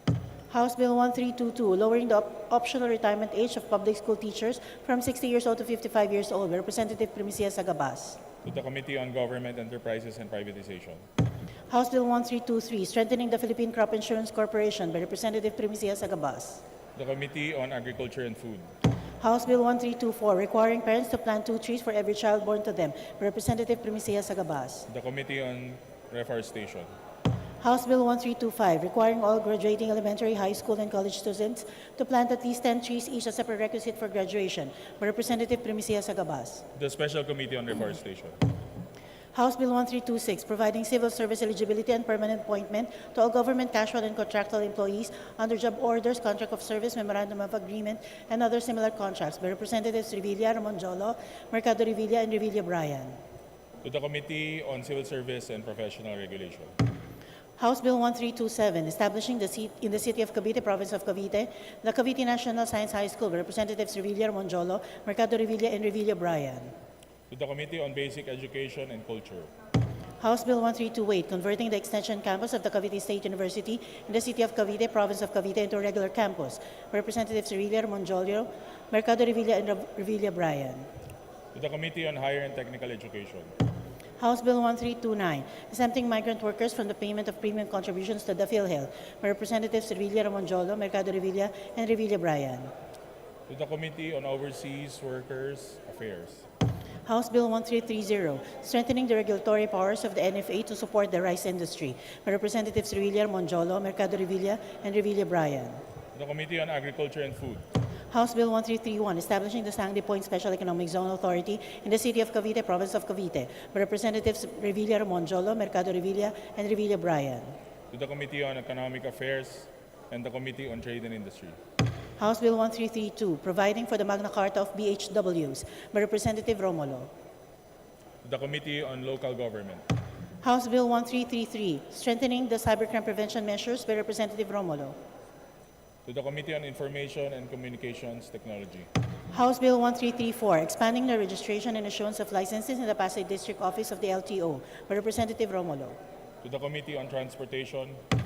House Bill 1322, lowering the op- optional retirement age of public school teachers from 60 years old to 55 years old, by Representative Primicia Sagabas. to the Committee on Government Enterprises and Privatization, House Bill 1323, strengthening the Philippine Crop Insurance Corporation, by Representative Primicia Sagabas. to the Committee on Agriculture and Food, House Bill 1324, requiring parents to plant two trees for every child born to them, by Representative Primicia Sagabas. to the Committee on Reforestation, House Bill 1325, requiring all graduating elementary, high school, and college students to plant at least 10 trees each as a prerequisite for graduation, by Representative Primicia Sagabas. to the Special Committee on Reforestation, House Bill 1326, providing civil service eligibility and permanent appointment to all government casual and contractual employees under job orders, contract of service, memorandum of agreement, and other similar contracts, by Representatives Revilla, Ramonjolo, Mercado Revilla, and Revilla Bryan. to the Committee on Civil Service and Professional Regulation, House Bill 1327, establishing the seat in the city of Cavite, province of Cavite, the Cavite National Science High School, by Representatives Revilla Monjolo, Mercado Revilla, and Revilla Bryan. to the Committee on Basic Education and Culture, House Bill 1328, converting the extension campus of the Cavite State University in the city of Cavite, province of Cavite, into a regular campus, by Representatives Revilla Monjolo, Mercado Revilla, and Rev- Revilla Bryan. to the Committee on Higher and Technical Education, House Bill 1329, exempting migrant workers from the payment of premium contributions to the PhilHealth, by Representatives Revilla Monjolo, Mercado Revilla, and Revilla Bryan. to the Committee on Overseas Workers Affairs, House Bill 1330, strengthening the regulatory powers of the NFA to support the rice industry, by Representatives Revilla Monjolo, Mercado Revilla, and Revilla Bryan. to the Committee on Agriculture and Food, House Bill 1331, establishing the Sandy Point Special Economic Zone Authority in the city of Cavite, province of Cavite, by Representatives Revilla Monjolo, Mercado Revilla, and Revilla Bryan. to the Committee on Economic Affairs, and the Committee on Trade and Industry, House Bill 1332, providing for the Magna Carta of BHWs, by Representative Romulo. to the Committee on Local Government, House Bill 1333, strengthening the cybercrime prevention measures, by Representative Romulo. to the Committee on Information and Communications Technology, House Bill 1334, expanding the registration and issuance of licenses in the Pasay District Office of the LTO by Representative Romulo. to the Committee on Transportation,